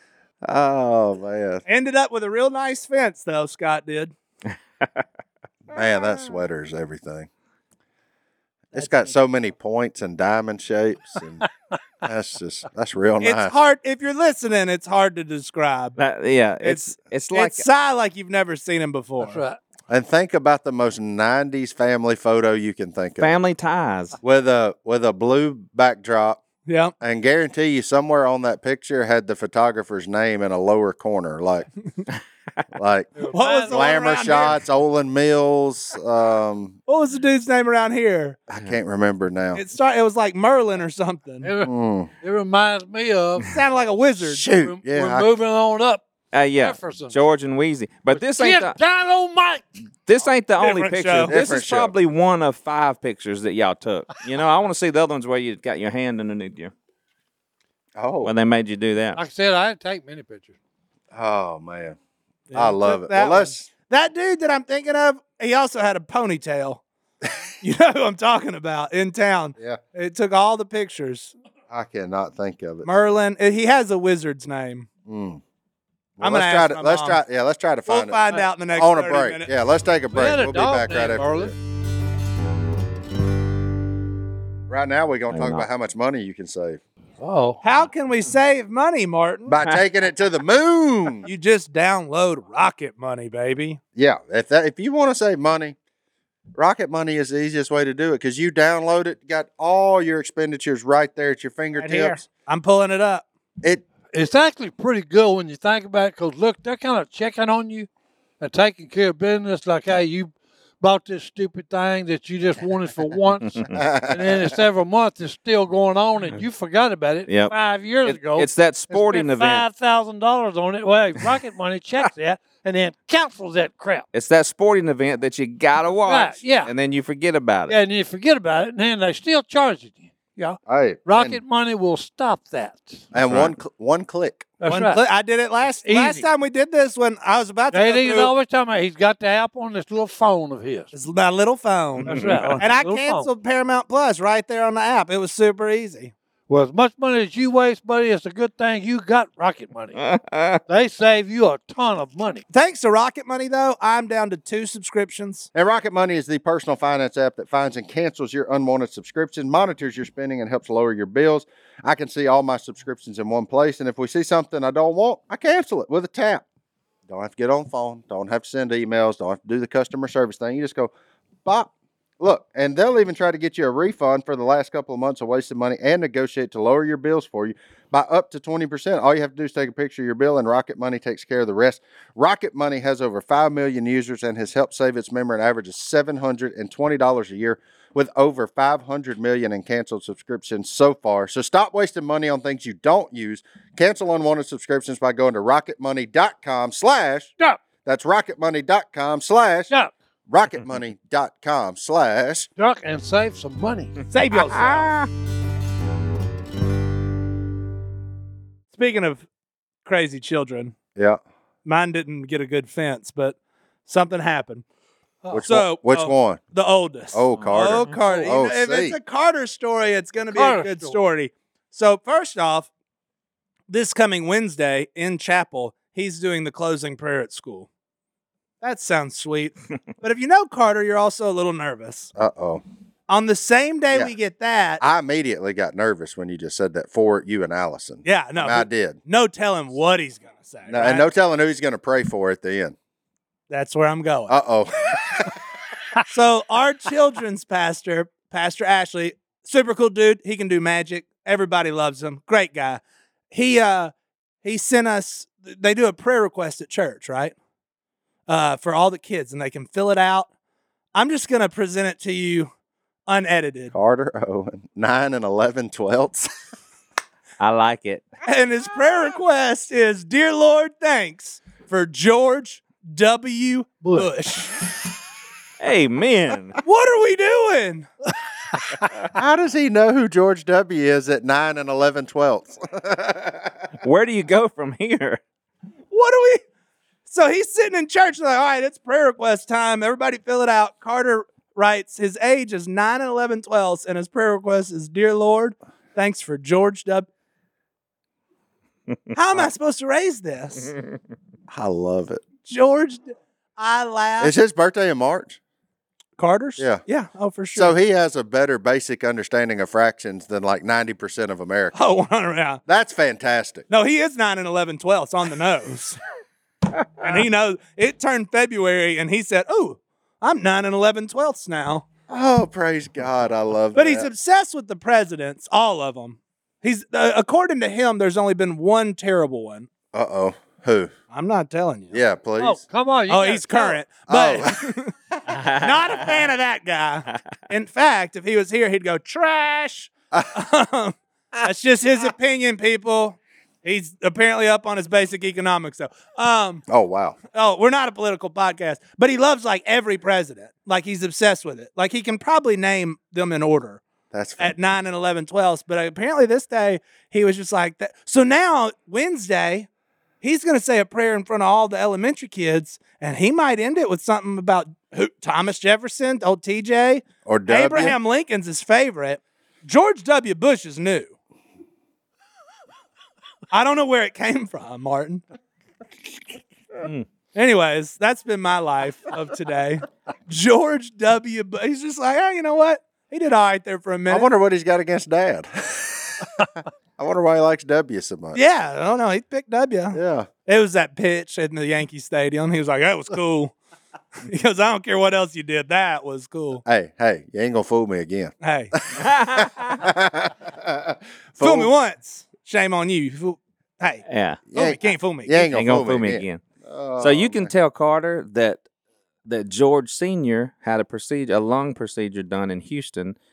oh man, Ended up with a real nice fence, though. Scott did. man, that sweater is everything. Ah. That's It's got so many points and diamond shapes, and that's just that's real Oh, nice. It's hard if you're listening. It's hard to describe. That- yeah, It's- it's it's like it's sigh like you've never seen him before. that's right. And think about the most '90s family photo you can think of, family ties. Uh, with a with a blue backdrop Yeah. and guarantee you somewhere on that picture had the photographer's name in a lower corner, like like What was the one glamour around here? shots, Olin Mills. Um, What was the dude's name around here? I can't remember now. It started. It was like Merlin or something. It, It re- Mm. it reminds me of. sounded like a wizard. Shoot, We're, yeah, we're I- moving on up. Uh, yeah, Jefferson. George and Wheezy. But this Get ain't the, down on Mike. this ain't the only Different picture. show. This Different is show. probably one of five pictures that y'all took. You know, I want to see the other ones where you got your hand underneath you. oh, Well, they made you do that. Like I said, I didn't take many pictures. oh man, Yeah, I took love it. That, Well, one. let's. that dude that I'm thinking of, he also had a ponytail. you know who I'm talking about in town. Yeah, It took all the pictures. I cannot think of it. Merlin, eh, he has a wizard's name. Mm. I'm let's gonna try ask to my let's mom. try. Yeah, let's try to We'll find it find out in the next on a 30 break. minutes. Yeah, let's take a We break. had a We'll be dog back right named after. Merlin. this. Right now, we're gonna No, talk not. about how much money you can save Oh. How can we save money, Martin? by taking it to the moon. You just download Rocket Money, baby. Yeah, if that if you want to save money, Rocket Money is the easiest way to do it because you download it, got all your expenditures right there at your fingertips. I'm pulling it up. it It's actually pretty good when you think about it because, look, they're kind of checking on you and taking care of business like, hey, you bought this stupid thing that you just wanted for once. and then it's every month, it's still going on, and you forgot about it Yep. five years It- ago. it's that sporting event. Five thousand dollars on it. Well, Rocket Money checks that and then cancels that crap. It's that sporting event that you gotta watch. yeah. And then you forget about it. Yeah, and you forget about it, and then they still charge it. you. Yeah, hey Rocket and, Money will stop that. and That's one cl- one click. That's One right. click- I did it last It's last easy. time we did this when I was about to go They he's through always talking about he's got the app on this little phone of his. It's my little phone. That's right. on And I his little phone. canceled Paramount Plus right there on the app. It was super easy. Well, as much money as you waste, buddy, it's a good thing you got Rocket Money. They save you a ton of money. Thanks to Rocket Money, though, I'm down to two subscriptions. And Rocket Money is the personal finance app that finds and cancels your unwanted subscriptions, monitors your spending, and helps lower your bills. I can see all my subscriptions in one place, and if we see something I don't want, I cancel it with a tap. Don't have to get on the phone. Don't have to send emails. Don't have to do the customer service thing. You just go, bop. Look, and they'll even try to get you a refund for the last couple of months of wasted money and negotiate to lower your bills for you by up to 20%. All you have to do is take a picture of your bill, and Rocket Money takes care of the rest. Rocket Money has over 5 million users and has helped save its member an average of $720 a year with over 500 million in canceled subscriptions so far. So stop wasting money on things you don't use. Cancel unwanted subscriptions by going to rocketmoney.com slash. Stop. That's rocketmoney.com slash. Stop. Mm-hmm. rocketmoney.com slash. Duck and save some money. Save yourself. Speaking of crazy children, Yeah. mine didn't get a good fence, but something happened. Which So, one? Which uh, one? The oldest. Oh, Carter. Oh, Carter. You Oh, know, if see. it's a Carter story, it's going to be a Carter good story. story. So, first off, this coming Wednesday in chapel, he's doing the closing prayer at school. That sounds sweet. but if you know Carter, you're also a little nervous. Uh oh. On the same day Yeah. we get that, I immediately got nervous when you just said that for you and Allison. yeah, no, And I did. no telling what he's going to say. No, right? And no telling who he's going to pray for at the end. That's where I'm going. Uh oh. so our children's pastor, Pastor Ashley, super cool dude. He can do magic. Everybody loves him. Great guy. He uh he sent us they do a prayer request at church, right? Uh for all the kids and they can fill it out. I'm just going to present it to you unedited. Carter Owen, nine and 11 twelfths. I like it. And his prayer request is, "Dear Lord, thanks for George W. Bush." Amen. what are we doing? How does he know who George W. is at nine and 11 twelfths? Where do you go from here? what do we? So he's sitting in church, like, all right, it's prayer request time. Everybody fill it out. Carter writes, his age is 9 and 11 twelfths, and his prayer request is, Dear Lord, thanks for George W. How am I supposed to raise this? I love it. George, D- I laugh. It's his birthday in March. Carter's? Yeah. Yeah. Oh, for sure. So he has a better basic understanding of fractions than like 90% of America. oh, 100 yeah. That's fantastic. No, he is 9 and 11 twelfths on the nose. and he knows it turned February, and he said, Oh, I'm 9 and 11 twelfths now. Oh, praise God. I love But that. he's obsessed with the presidents, all of them. He's uh, according to him, there's only been one terrible one. Uh oh. Who? I'm not telling you. Yeah, please. Oh, come on. you oh, gotta he's tell- Oh. current, but not a fan of that guy. In fact, if he was here, he'd go trash. Um, that's just his opinion, people. He's apparently up on his basic economics, though. Um, Oh wow. Oh, we're not a political podcast, but he loves like every president. Like he's obsessed with it. Like he can probably name them in order That's fun. at 9 and 11 12 but apparently this day he was just like that so now wednesday he's going to say a prayer in front of all the elementary kids and he might end it with something about who, thomas jefferson old tj or W. abraham lincoln's his favorite george w bush is new i don't know where it came from martin anyways that's been my life of today george w bush he's just like hey you know what he did all right there for a I minute wonder what he's got against Dad. I wonder why he likes W so much. Yeah, I don't know. He picked W. Yeah. It was that pitch in the Yankee Stadium. He was like, "That was cool." he goes, "I don't care what else you did. That was cool." Hey, hey, you ain't gonna fool me again. Hey, Oh, fool Fool- me once, shame on you. you fool- hey, yeah. You fool me, ain't, can't fool me. you ain't Ain't gonna, gonna fool me again. Oh, So you can tell Carter that that George Senior had a procedure, a lung procedure done in Houston,